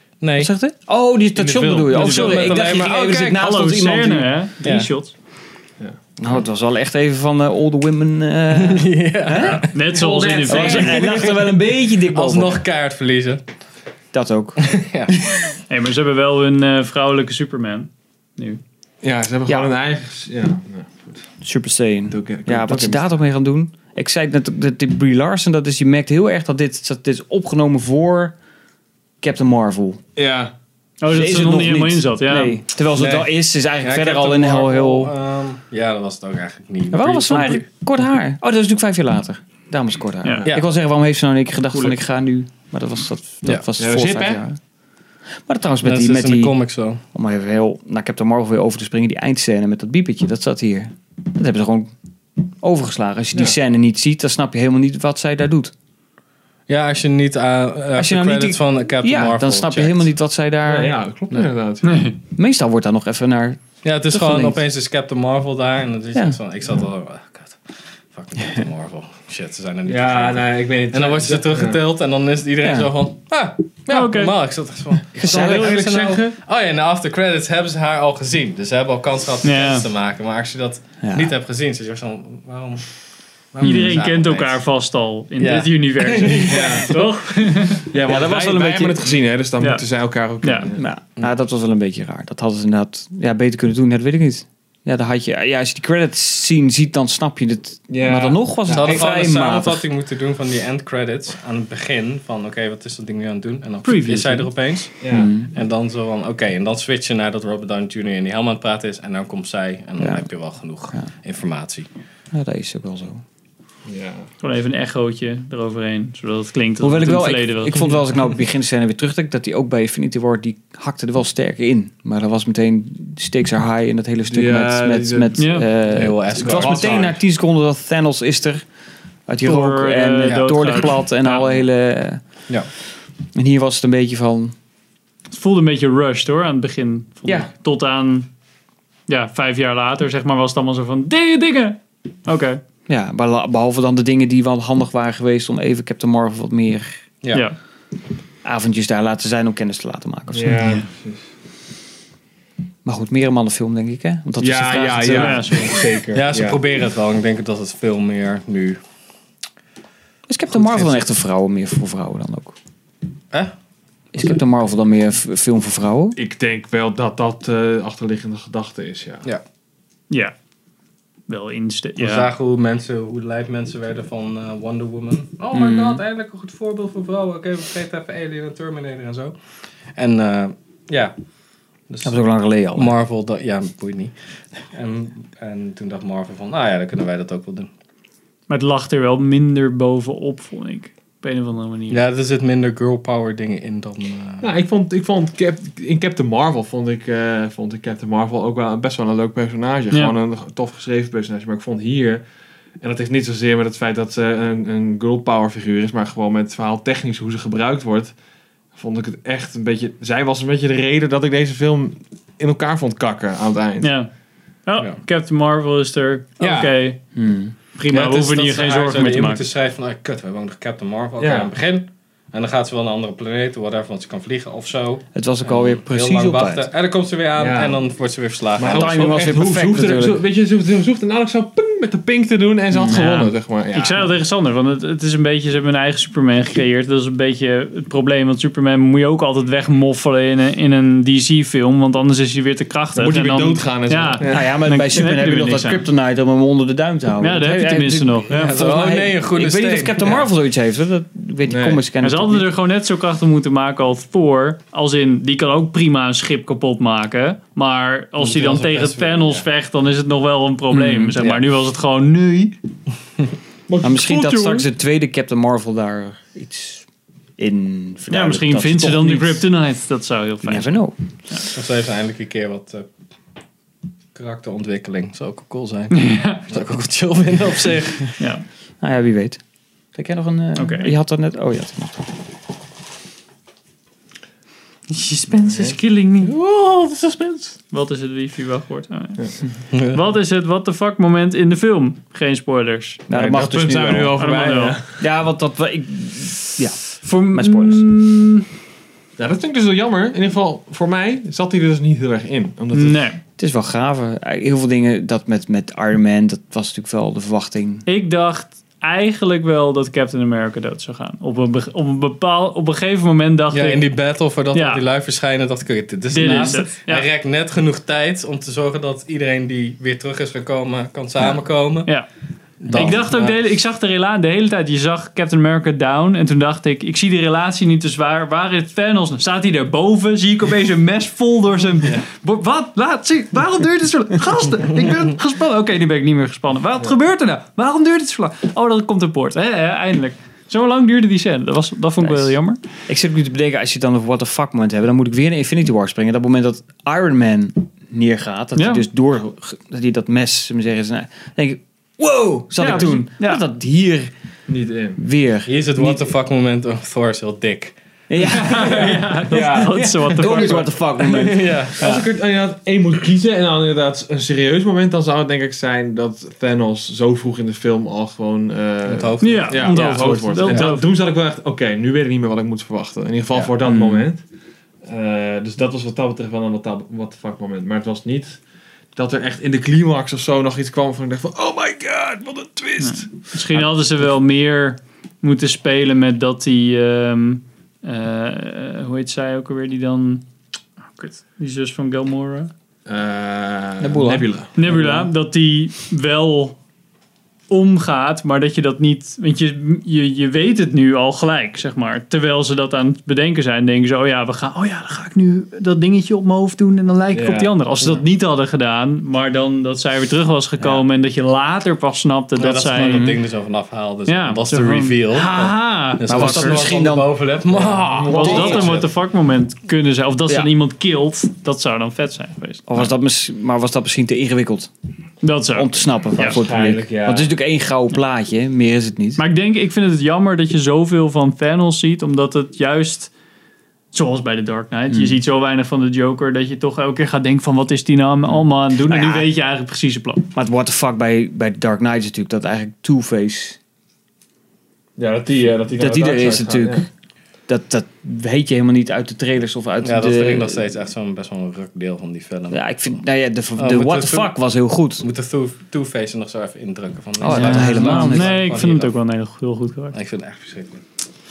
Nee. Wat zegt hij? Oh, die de station film. bedoel je. In Oh, de film sorry. met Ik dacht, alleen je maar, ging even oh, zitten kijk, naast Hallo, ons iemand. scène, die- hè? Drie Ja. shots. Nou, het was wel echt even van eh, all the women. eh Net zoals in de Hij film. hij lag er wel een beetje dik boven. Alsnog keihard verliezen. Dat ook. Hey, maar ze hebben wel een eh, vrouwelijke Superman. Nu. Ja, ze hebben Ja. gewoon een eigen... Ja, nou, Super Saiyan. dat ken ik ook. Ja, Dat wat ze ken ik. daar toch mee gaan doen. Ik zei het net, ook, dat dit Brie Larson, dat is, je merkt heel erg dat dit, dat dit is opgenomen voor Captain Marvel. Ja. Oh, Ze dat ze er nog niet helemaal in zat. Ja. Nee. Terwijl ze het Nee. al is, is eigenlijk Ja, verder Captain al in heel... Marvel, heel... ehm, ja, dat was het ook eigenlijk niet. En waarom was ze nou Brie- eigenlijk kort haar? Oh, dat is natuurlijk vijf jaar later. Daarom was het kort haar. Ja. Ja. Ik wil zeggen, waarom heeft ze nou een keer gedacht van Moeilijk. ik ga nu... Maar dat was, dat, dat Ja. was Ja, voor zip, vijf hè? jaar. Maar dat trouwens Dat met is die, met in de die comics zo. om maar even heel nou, naar Captain Marvel weer over te springen, die eindscène met dat biepertje, dat zat hier. Dat hebben ze gewoon overgeslagen. Als je die Ja. scène niet ziet, dan snap je helemaal niet wat zij daar doet. Ja, als je niet eh, aan Als als je je nou niet die- van Captain ja, Marvel dan snap je checkt. helemaal niet wat zij daar... Ja, ja, dat klopt inderdaad. Meestal wordt daar nog even naar... Ja, het is Dat gewoon verlinkt. opeens is Captain Marvel daar en dan is Ja. het van, ik zat al, oh, God, fucking Captain Marvel, shit, ze zijn er niet. Ja, vergeten. nee, ik weet niet. En dan wordt ze teruggeteld en dan is iedereen Ja. zo van, ah, ja, oké. normaal. Ik zat echt van, Gezellig. wat hebben ze Eerlijk zeggen- Oh ja, in de after credits hebben ze haar al gezien, dus ze hebben al kans gehad om Ja. kennis te maken. Maar als je dat Ja. niet hebt gezien, zit je echt van, waarom? waarom Iedereen zijn we kent opeens? elkaar vast al in Ja. dit universum. Toch? Ja, maar dat was wel een beetje... het gezien, hè? Dus dan Ja. moeten zij elkaar ook... Ja. Nou, nou, dat was wel een beetje raar. Dat hadden ze inderdaad ja, beter kunnen doen, dat weet ik niet. Ja, dan had je, ja, als je die credits zien ziet, dan snap je het. Ja. Maar dan nog was Ze het hadden gewoon vrij een matig. samenvatting moeten doen van die end credits aan het begin. Van oké, wat is dat ding nu aan het doen? En dan Preview. is zij er opeens. Ja. En dan zo van, oké, en dan switchen naar dat Robert Downey Jr. en die helemaal aan het praten is. En dan komt zij en dan Ja. heb je wel genoeg informatie. Ja, dat is ook wel zo. Ja. Gewoon even een echootje eroverheen, zodat het klinkt alsof Hoewel het ik in het wel, ik, verleden was. ik vond wel als ik nou op het begin de scène weer terugdenk, dat die ook bij Infinity War, die hakte er wel sterk in. Maar dat was meteen, stakes are high in dat hele stuk Ja, met, die- met, met ja. eh, Heel het escort. was meteen na 10 seconden dat Thanos is er, uit die Door rook de en eh, doodgraaf. door de glad en Ja. alle hele... eh, Ja. En hier was het een beetje van, Het voelde een beetje rushed hoor, aan het begin. Vond Ja. ik. Tot aan ja, vijf jaar later, zeg maar, was het allemaal zo van, dingen, dingen. Oké. ja, bela- behalve dan de dingen die wel handig waren geweest om even Captain Marvel wat meer Ja. Ja. avondjes daar laten zijn om kennis te laten maken of zo. Ja. Maar goed, meer een mannenfilm denk ik hè? Want dat is de Ja, vraag. ja, dat, eh, ja, ja. sorry. Zeker. Ja, ze proberen het wel. Ik denk dat het veel meer nu... Is Captain Marvel dan echt een vrouw, meer voor vrouwen dan ook? Hè? Is Captain Marvel dan meer een film voor vrouwen? Ik denk wel dat dat eh, achterliggende gedachte is, ja. Ja. Ja. Wel insteken. We Ja. zagen hoe, mensen, hoe lijp mensen werden van eh, Wonder Woman. Oh my god, eindelijk een goed voorbeeld voor vrouwen. Oké, we vergeten even Alien en Terminator en zo. En eh, ja. Dus Dat was ook lang geleden al. Marvel, dat, ja, boeit niet. En, en toen dacht Marvel van, nou ja, dan kunnen wij dat ook wel doen. Maar het lag er wel minder bovenop, vond ik. Op een of andere manier. Ja, er zit minder girl power dingen in dan... eh, Nou, ik vond, ik vond Cap, in Captain Marvel vond ik, eh, vond ik Captain Marvel ook wel best wel een leuk personage. Ja. Gewoon een tof geschreven personage. Maar ik vond hier, en dat heeft niet zozeer met het feit dat ze een, een girl power figuur is, maar gewoon met het verhaal technisch hoe ze gebruikt wordt, vond ik het echt een beetje. Zij was een beetje de reden dat ik deze film in elkaar vond kakken aan het eind. Ja. Oh, Ja. Captain Marvel is er. Ja. Oké. Hmm. Prima, Ja, we het is hoeven dat hier ze geen haar zorgen zo mee te in moeten maken. schrijven van, ah, kut, we hebben ook nog Captain Marvel. Oké, Ja. aan het begin. En dan gaat ze wel naar een andere planeet, whatever, want ze kan vliegen of zo. Het was ook alweer Heel precies lang op wachten. tijd. En dan komt ze weer aan Ja. en dan wordt ze weer verslagen. Maar En timing ook was echt, weer hoe- perfect Ze hoefde, er- natuurlijk. zo- weet je, ze hoefde, ze hoefde nauwelijks zo ping met de pink te doen en ze had Ja. gewonnen, zeg maar. Ja. Ik zei al tegen Sander, want het, het is een beetje, ze hebben hun eigen Superman gecreëerd. Dat is een beetje het probleem, want Superman moet je ook altijd wegmoffelen in een, in een DC-film, want anders is hij weer te krachtig. Dan moet hij En weer doodgaan en zo. Ja, Nou ja, maar Dan- bij Superman heb dan heb je nog je er dat niks aan. kryptonite om hem onder de duim te houden. Ja, dat heb je Hij- tenminste hij- nog. Ja. volgens Oh, mij- nee, een groene Ik weet niet of steen. Captain Ja. Marvel zoiets heeft. hoor. Dat ik weet die Nee. comics En kennen ze toch hadden niet. er gewoon net zo krachtig moeten maken als Thor. Als in, die kan ook prima een schip kapot maken. Maar als hij wel dan zijn tegen best het panels doen, vecht, dan is het nog wel een probleem. Mm, zeg maar, ja. nu was het gewoon nu. Maar misschien Goed, dat jongen. straks de tweede Captain Marvel daar iets in Ja, verduidelijkt. misschien Dat vindt ze toch dan die niet. kryptonite. Dat zou heel You fijn never zijn. know. Of ze heeft eindelijk een keer wat eh, karakterontwikkeling. Zou ook cool zijn. Zou ik ook wel chill vinden op zich. Ja. Nou ja, wie weet. Kijk jij nog een... eh, Oké. Je had dat net... Oh ja, dat mag. Suspense is killing me. Wat is het wifi wachtwoord? Oh, ja. Wat is het what the fuck moment in de film? Geen spoilers. Nou, dat mag dus nu wel. al voorbij, ja. Ja, want dat... we- Ik, ja. Voor Met spoilers. mm, Ja, dat vind ik dus wel jammer. In ieder geval, voor mij zat hij er dus niet heel erg in. Omdat het- nee. Het is wel graven. Heel veel dingen, dat met, met Iron Man, dat was natuurlijk wel de verwachting. Ik dacht eigenlijk wel dat Captain America dood zou gaan. Op een, be- op een, bepaal, op een gegeven moment dacht Ja, ik... in die battle voordat Ja. al die lui verschijnen, dacht ik, dit is de Dit is laatste. het, ja. Hij rekt net genoeg tijd om te zorgen dat iedereen die weer terug is gekomen, kan samenkomen. Ja. Dan, ik dacht ook, maar- de hele, ik zag de relatie de hele tijd. Je zag Captain America down. En toen dacht ik, ik zie die relatie niet te zwaar. Waar is Thanos? Nou, Staat hij daarboven? Zie ik opeens een mes vol door zijn... Bo- Wat? Laat zien. Waarom duurt het zo lang? Gasten, ik ben gespannen. Oké, nu ben ik niet meer gespannen. Wat gebeurt er nou? Waarom duurt het zo lang? Oh, dan komt een poort. Hè, hè, eindelijk. Zo lang duurde die scène. Dat, was, dat vond ik wel Nice. heel jammer. Ik zit nu te bedenken, als je het dan over what the fuck moment hebben, dan moet ik weer in Infinity War springen. Dat moment dat Iron Man neergaat, dat Ja. hij dus door, dat hij dat mes, zullen we zeggen, zijn- dan denk ik, wow, zat Ja, ik toen. precies. Ja. Dat dat hier niet in. weer. Hier is het what the fuck moment. Oh, Thor is heel dik. Eh, Ja, Ja, dat is zo wat de ook fuck. niet what the fuck moment. ja. Als ik er inderdaad één moet kiezen en dan inderdaad een serieus moment, dan zou het denk ik zijn dat Thanos zo vroeg in de film al gewoon eh, Het hoofd. Ja, ja, onthoofd onthoofd wordt. wordt. Ja. En dat- Toen zat ik wel echt, oké, nu weet ik niet meer wat ik moet verwachten. In ieder geval voor dat moment. Eh, dus dat was wat dat betreft wel een wat dat- what the fuck moment. Maar het was niet dat er echt in de climax of zo nog iets kwam van ik dacht van, oh my god, wat een twist. Misschien hadden ze wel meer moeten spelen met dat die. ehm, eh, hoe heet zij ook alweer? Die dan. oh, kut. Die zus van Gelmora. Eh, Nebula. Nebula. Dat die wel omgaat, maar dat je dat niet. Want je, je, je weet het nu al gelijk, zeg maar. Terwijl ze dat aan het bedenken zijn, denken ze: oh ja, we gaan, oh ja dan ga ik nu dat dingetje op mijn hoofd doen en dan lijk ik Ja. op die andere. Als ze dat niet hadden gedaan, maar dan dat zij weer terug was gekomen en dat je later pas snapte Ja, dat, dat is zij. gewoon dat ding er zo vanaf haalde. Dus Ja, dat was zo de van, reveal. Haha. Dus Maar als was dat Thor misschien van de dan- bovenlip? Maar- Was dat een what the fuck moment kunnen zijn? Of dat ze Ja. dan iemand kilt, dat zou dan vet zijn geweest. Of was dat mis- maar was dat misschien te ingewikkeld Dat zou. om te snappen voor het publiek? Waarschijnlijk, ja. Want het is natuurlijk één gouden plaatje, meer is het niet. Maar ik denk, ik vind het jammer dat je zoveel van Thanos ziet, omdat het juist, zoals bij The Dark Knight, Hmm. je ziet zo weinig van de Joker dat je toch elke keer gaat denken van wat is die nou allemaal aan het doen? En Nou nu ja. weet je eigenlijk precies het plan. Maar het what the fuck bij, bij Dark Knight is natuurlijk dat eigenlijk Two-Face, Ja, dat die, eh, dat die, naar dat de die er dark is side gaat, natuurlijk. ja. Dat, dat weet je helemaal niet uit de trailers of uit Ja, de... dat vind ik nog steeds echt zo'n best wel een ruk deel van die film. Ja, ik vind, nou ja, de, de, Oh, moet what het- the fuck was heel goed. We moeten Two- Two-Face er nog zo even indrukken. Van, Oh, dat helemaal niet. Oh, Nee, ik vind het ook wel een heel, heel goed karakter. Ik vind het echt verschrikkelijk.